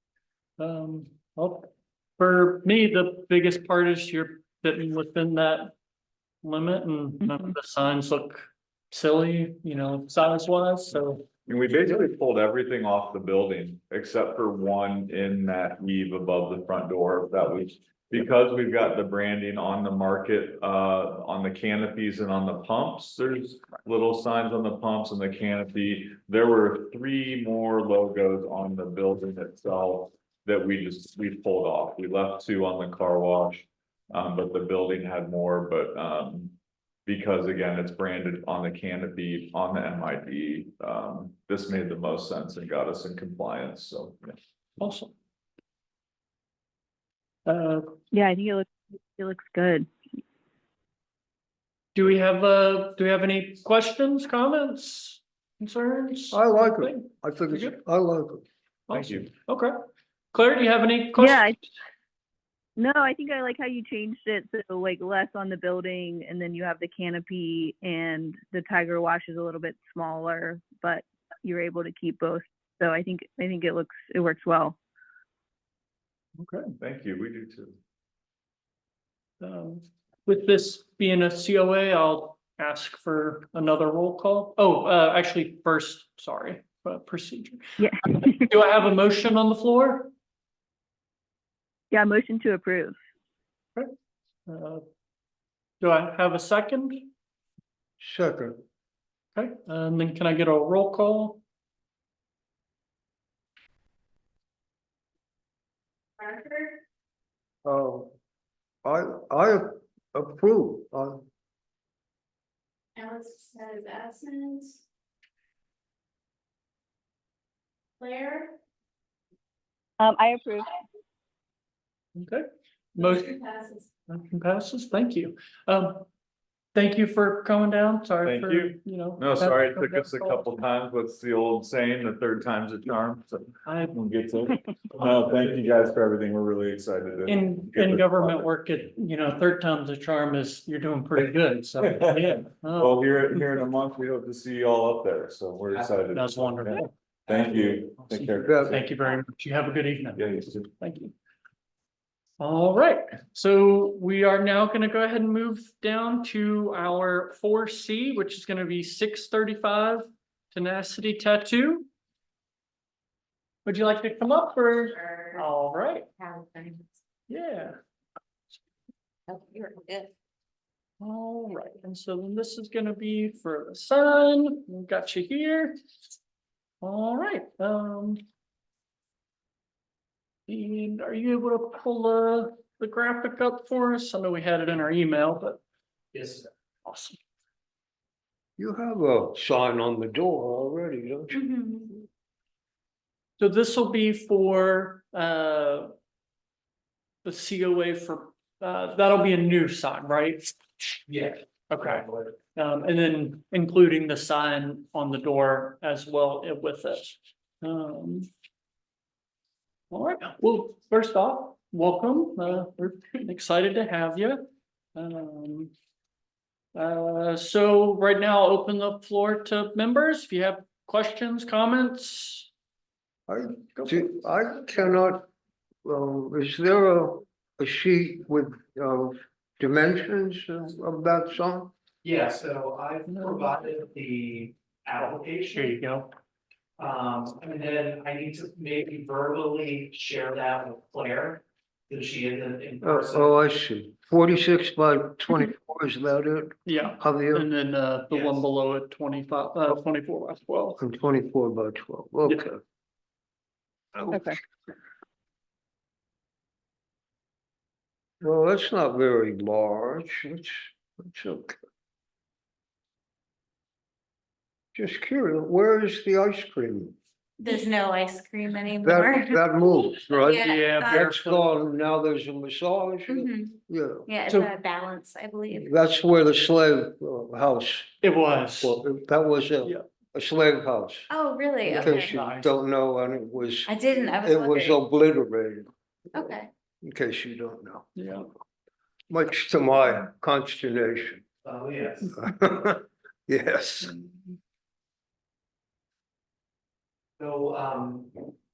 Um, well, for me, the biggest part is you're fitting within that limit and none Mm-hmm. of the signs look silly, you know, size wise, so. And we basically pulled everything off the building except for one in that eave above the front door. That was because we've got the branding on the market, uh, on the canopies and on the pumps. There's little signs on the pumps and the canopy. There were three more logos on the building itself that we just, we pulled off. We left two on the car wash. Um, but the building had more, but, um, because again, it's branded on the canopy, on the MID, um, this made the most sense and got us in compliance, so. yeah. Awesome. Uh, Yeah, I think it looks, it looks good. do we have, uh, do we have any questions, comments, concerns? I like it. Anything? I think You're it's, I like it. Thank you. Awesome. Okay. Claire, do you have any Yeah. questions? I- No, I think I like how you changed it. So like less on the building and then you have the canopy and the tiger wash is a little bit smaller, but you're able to keep both. So I think, I think it looks, it works well. Okay, thank you, we do too. Um, with this being a COA, I'll ask for another roll call. Oh, uh, actually, first, sorry, uh, procedure. Yeah. Do I have a motion on the floor? Yeah, motion to approve. Uh, Do I have a second? Second, Okay, and then can I get a roll call? um, I, I approve, Uh, I, Alex says absent. Claire? Um, I approve. Okay. Motion Passes. motion passes, thank you. Um, thank you for coming down, sorry Thank for, you. you know. No, having sorry, it to come took us a down. couple times, what's the old saying, the third time's a charm, so. I We'll get to it. No, thank you guys for everything, we're really excited. to- In, get in this government started. work, it, you know, third time's a charm is you're doing pretty good, so, yeah. Oh, Well, here, here in a month, we hope to see you all up there, so we're excited. That was wonderful. Thank you, take care. Yeah. Thank you very much. You have a good evening. Yeah, you too. Thank you. All right, so we are now gonna go ahead and move down to our four C, which is gonna be six thirty-five tenacity tattoo. Would you like to come up or? Sure. All right, Have things. yeah. Oh, you're good. All right, and so then this is gonna be for the sun, we got you here. All right, um. And are you able to pull uh the graphic up for us? I know we had it in our email, but. Yes. Awesome. you have a sign on the door already, don't you? So this will be for uh. The COA for, uh, that'll be a new sign, right? Yeah. Okay, um, and then including the sign on the door as well i- with it. Um. All right, well, first off, welcome, uh, we're excited to have you. Um. Uh, so right now, I'll open the floor to members, if you have questions, comments. I, Go for do- I cannot, um, is there a, a sheet with, uh, dimensions of- of that sign? Yeah, so I've No. provided the Here application, you go. um, and then I need to maybe verbally share that with Claire. That she is in- Uh, in Oh, person, oh, I see, forty-six by twenty-four, is that it, Yeah, Javier? and then uh the one Yes. below it, twenty-five, uh twenty-four by twelve. And twenty-four by twelve, okay. Okay. Well, that's not very large, it's, it's okay. Just curious, where is the ice cream? There's no ice cream anymore. That, that moves, right? Yeah, Yeah, uh, That's gone, now there's a massage, Mhm. yeah, Yeah, it's So- a balance, I believe. that's where the slave uh, house, it was. well, that was Yeah. a, a slave house. Oh, really? In Okay. case you Nice. don't know, and it was, I didn't, I it was was wondering. obliterated, Okay. in case you don't know, Yeah, much to my consternation. oh, yes. Yes, So, um,